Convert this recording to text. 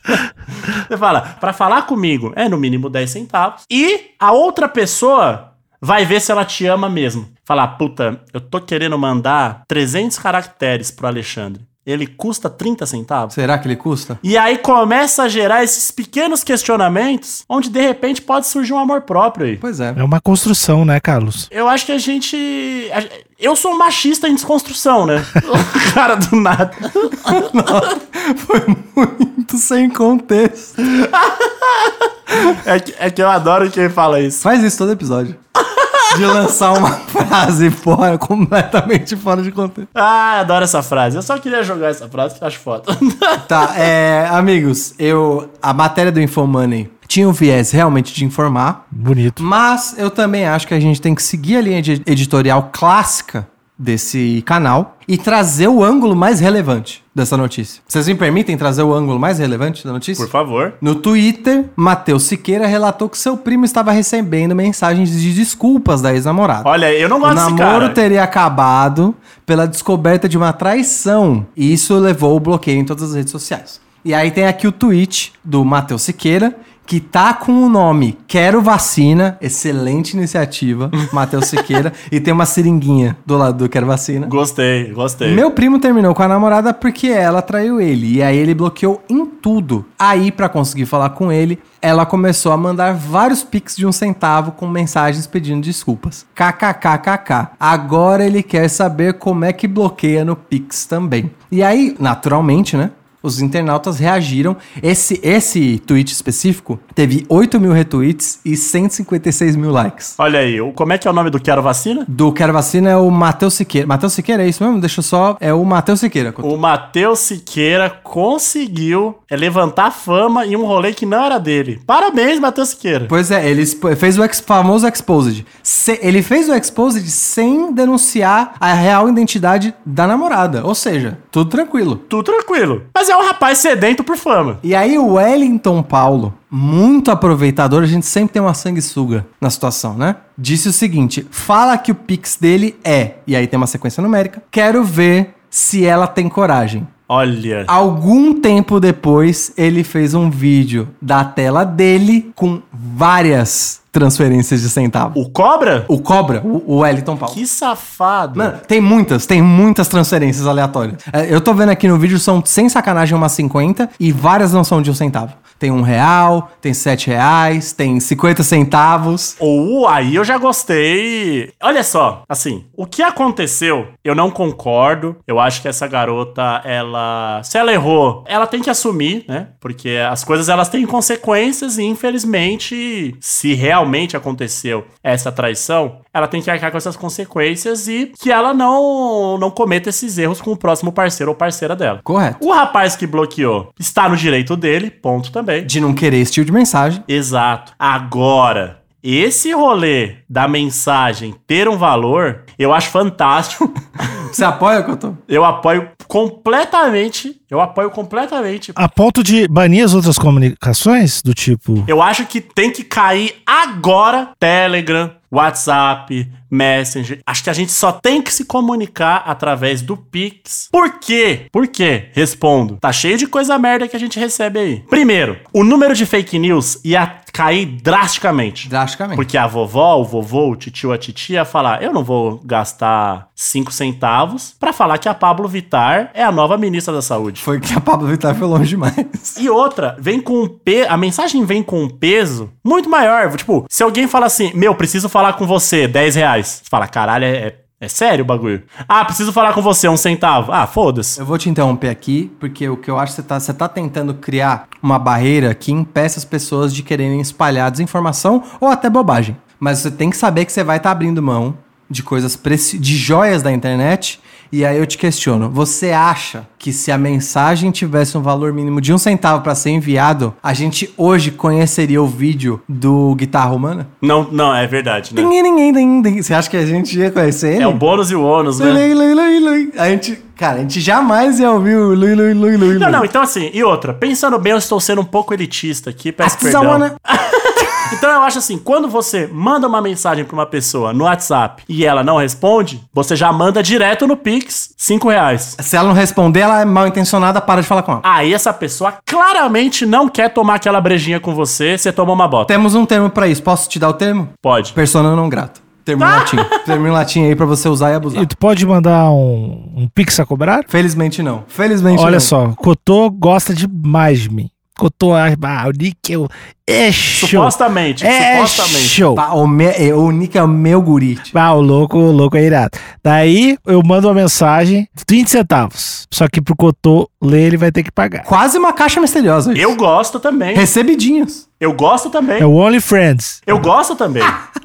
Você fala, pra falar comigo é no mínimo 10 centavos. E a outra pessoa vai ver se ela te ama mesmo. Falar, puta, eu tô querendo mandar 300 caracteres pro Alexandre. Ele custa 30 centavos. Será que ele custa? E aí começa a gerar esses pequenos questionamentos, onde de repente pode surgir um amor próprio aí. Pois é. É uma construção, né, Carlos? Eu acho que a gente. a- Eu sou um machista em desconstrução, né? Cara do nada. Foi muito sem contexto. É que, é que eu adoro quem fala isso. Faz isso todo episódio. De lançar uma frase fora, completamente fora de contexto. Ah, adoro essa frase. Eu só queria jogar essa frase que eu acho foda. Tá, é. Amigos, eu. A matéria do Infomoney tinha o viés realmente de informar. Bonito. Mas eu também acho que a gente tem que seguir a linha de editorial clássica desse canal e trazer o ângulo mais relevante dessa notícia. Vocês me permitem trazer o ângulo mais relevante da notícia? Por favor. No Twitter, Matheus Siqueira relatou que seu primo estava recebendo mensagens de desculpas da ex-namorada. Olha, eu não O gosto desse namoro cara. teria acabado pela descoberta de uma traição. E isso levou o bloqueio em todas as redes sociais. E aí tem aqui o tweet do Matheus Siqueira, que tá com o nome Quero Vacina. Excelente iniciativa, Matheus Siqueira. e tem uma seringuinha do lado do Quero Vacina. Gostei, gostei. Meu primo terminou com a namorada porque ela traiu ele. E aí ele bloqueou em tudo. Aí, pra conseguir falar com ele, ela começou a mandar vários pics de um centavo com mensagens pedindo desculpas. KKKKK. Agora ele quer saber como é que bloqueia no Pix também. E aí, naturalmente, né? Os internautas reagiram. Esse, esse tweet específico teve 8 mil retweets e 156 mil likes. Olha aí, o- como é que é o nome do Quero Vacina? Do Quero Vacina é o Matheus Siqueira. Matheus Siqueira é isso mesmo? Deixa eu só. É o Matheus Siqueira. O Matheus Siqueira conseguiu é, levantar fama em um rolê que não era dele. Parabéns, Matheus Siqueira. Pois é, ele expo- fez o ex- famoso Exposed. Se- ele fez o Exposed sem denunciar a real identidade da namorada. Ou seja, tudo tranquilo. Tudo tranquilo. Mas é um rapaz sedento por fama. E aí o Wellington Paulo, muito aproveitador, a gente sempre tem uma sanguessuga na situação, né? Disse o seguinte: fala que o pix dele é, e aí tem uma sequência numérica, quero ver se ela tem coragem. Olha. Ah. Algum tempo depois, ele fez um vídeo da tela dele com várias transferências de centavo. O Cobra? O Cobra, o, o Wellington Paulo. Que safado. Mano, tem muitas, tem muitas transferências aleatórias. É, Eu tô vendo aqui no vídeo, são sem sacanagem umas 50 e várias não são de um centavo. Tem um real, tem sete reais, tem 50 centavos. Ou aí eu já gostei. Olha só, assim, o que aconteceu, eu não concordo. Eu acho que essa garota, ela. Se ela errou, ela tem que assumir, né? Porque as coisas elas têm consequências e, infelizmente, se realmente aconteceu essa traição, ela tem que arcar com essas consequências e que ela não, não cometa esses erros com o próximo parceiro ou parceira dela. Correto. O rapaz que bloqueou está no direito dele, ponto também. De não querer esse tipo de mensagem. Exato. Agora, esse rolê da mensagem ter um valor, eu acho fantástico. Você apoia, Cotô? Eu apoio completamente. Eu apoio completamente. A ponto de banir as outras comunicações do tipo. Eu acho que tem que cair agora Telegram, WhatsApp, Messenger. Acho que a gente só tem que se comunicar através do Pix. Por quê? Por quê? Respondo. Tá cheio de coisa merda que a gente recebe aí. Primeiro, o número de fake news ia cair drasticamente. Drasticamente. Porque a vovó, o vovô, o titio, a titia falar, eu não vou gastar cinco centavos pra falar que a Pablo Vitar é a nova ministra da saúde. Foi que a Pablo Vittar foi longe demais. E outra, vem com um peso. A mensagem vem com um peso muito maior. Tipo, se alguém fala assim, meu, preciso falar com você, 10 reais. Você fala, caralho, é, é- é sério o bagulho. Ah, preciso falar com você, um centavo. Ah, foda-se. Eu vou te interromper aqui, porque o que eu acho que você tá, você tá tentando criar uma barreira que impeça as pessoas de quererem espalhar desinformação ou até bobagem. Mas você tem que saber que você vai estar abrindo mão de coisas preci- de joias da internet. E aí eu te questiono, você acha que se a mensagem tivesse um valor mínimo de um centavo para ser enviado, a gente hoje conheceria o vídeo do Guitarra Humana? Não, não, é verdade, né? Ninguém, ninguém, ninguém. Você acha que a gente ia conhecer ele? É o bônus e o ônus, né? Lui, lui, lui, lui. A gente, cara, a gente jamais ia ouvir o lui, lui, lui, lui, Não, lui. não, então assim, e outra, pensando bem, eu estou sendo um pouco elitista aqui, Ah, peço perdão. Artesanona. Então eu acho assim, quando você manda uma mensagem pra uma pessoa no WhatsApp e ela não responde, você já manda direto no Pix 5 reais. Se ela não responder, ela é mal intencionada, para de falar com ela. Aí essa pessoa claramente não quer tomar aquela brejinha com você, você toma uma bota. Temos um termo pra isso. Posso te dar o termo? Pode. Persona não grato. Termo em Ah! latim. Termo em latim aí pra você usar e abusar. E tu pode mandar um, um pix a cobrar? Felizmente não. Felizmente não. Olha só, Cotô gosta demais de mim. Cotô, ah, ah, o níquel é show. Supostamente, É supostamente. show. Pá, O, me, é, o Nick é o meu guri. Ah, o louco, o louco é irado. Daí eu mando uma mensagem, 20 centavos. Só que pro Cotô ler, ele vai ter que pagar. Quase uma caixa misteriosa. isso. Eu gosto também. Recebidinhos. Eu gosto É também. o Only Friends. Eu gosto também.